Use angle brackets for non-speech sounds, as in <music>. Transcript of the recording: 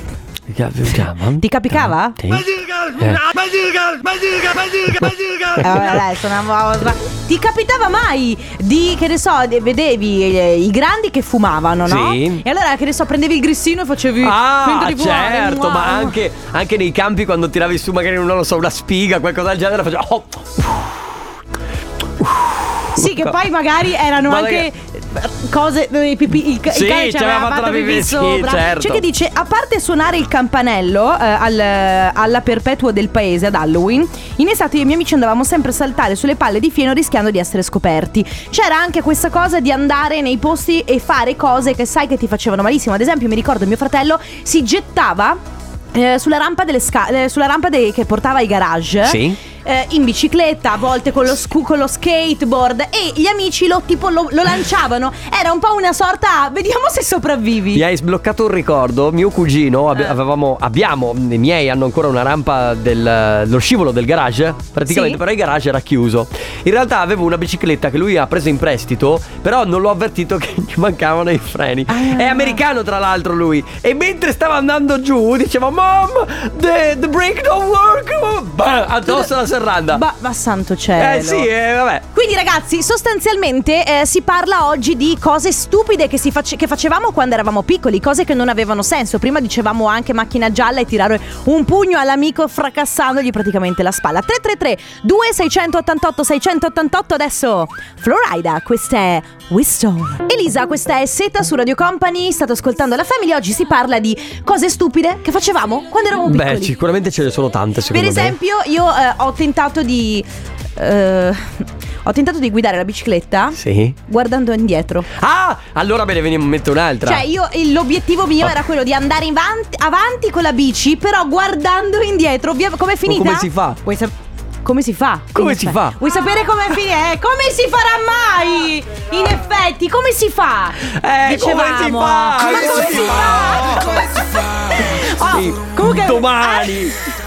Ti capicava? Sì. Eh. Eh, vabbè, dai, sono una cosa. Ti capitava mai di, che ne so, de- vedevi eh, i grandi che fumavano, no? Sì. E allora, che ne so, prendevi il grissino e facevi finta Ah, di fumare. certo, Wow. ma anche, anche nei campi quando tiravi su magari non lo so, una spiga, qualcosa del genere, facevi oh, Sì, che poi magari erano Ma anche eh, cose. eh, pipì- il, ca- il Sì, cane ci aveva fatto la pipì sì, sopra. certo. C'è che dice: a parte suonare il campanello eh, al- alla perpetua del paese ad Halloween, in estate io e i miei amici andavamo sempre a saltare sulle palle di fieno rischiando di essere scoperti. C'era anche questa cosa di andare nei posti e fare cose che sai che ti facevano malissimo. Ad esempio, mi ricordo mio fratello si gettava. eh, sulla rampa, delle sca- eh, sulla rampa dei- che portava ai garage Sì. eh, in bicicletta, a volte con lo, scu- con lo skateboard e gli amici lo, tipo, lo, lo lanciavano. Era un po' una sorta, vediamo se sopravvivi. Mi hai sbloccato un ricordo, mio cugino, Eh. abe- avevamo, abbiamo, i miei hanno ancora una rampa del- dello scivolo del garage, praticamente Sì. però il garage era chiuso. In realtà avevo una bicicletta che lui ha preso in prestito, però non l'ho avvertito <laughs> che gli mancavano i freni. Ah. È americano tra l'altro lui, e mentre stava andando giù diceva Mom, the, the brake don't work, Bah, addosso alla serranda. Ba- ma santo cielo. eh sì, eh, vabbè. Quindi ragazzi, sostanzialmente eh, si parla oggi di cose stupide che, si face- che facevamo quando eravamo piccoli, cose che non avevano senso. Prima dicevamo anche macchina gialla e tirare un pugno all'amico fracassandogli praticamente la spalla. 333 2688 688 adesso Florida, questa è Whistle. Elisa, questa è Seta su Radio Company, state ascoltando la Family, oggi si parla di cose stupide che facevamo quando eravamo piccoli. Beh, sicuramente ce ne sono tante Per secondo me. esempio, io eh, ho tentato di. eh, ho tentato di guidare la bicicletta Sì. guardando indietro. Ah, allora me ne viene in mente un'altra. Cioè, io il- l'obiettivo mio Ah. era quello di andare in vanti- avanti con la bici, però guardando indietro. Via, com'è finita? come si fa? Vuoi sap- come si fa? Come In si effetti. fa? Vuoi sapere com'è finita? Eh, come si farà mai? In effetti, come si fa? Eh, come si Dicevamo. fa? Ma come si fa? Come si fa? Sì, Oh, comunque, domani.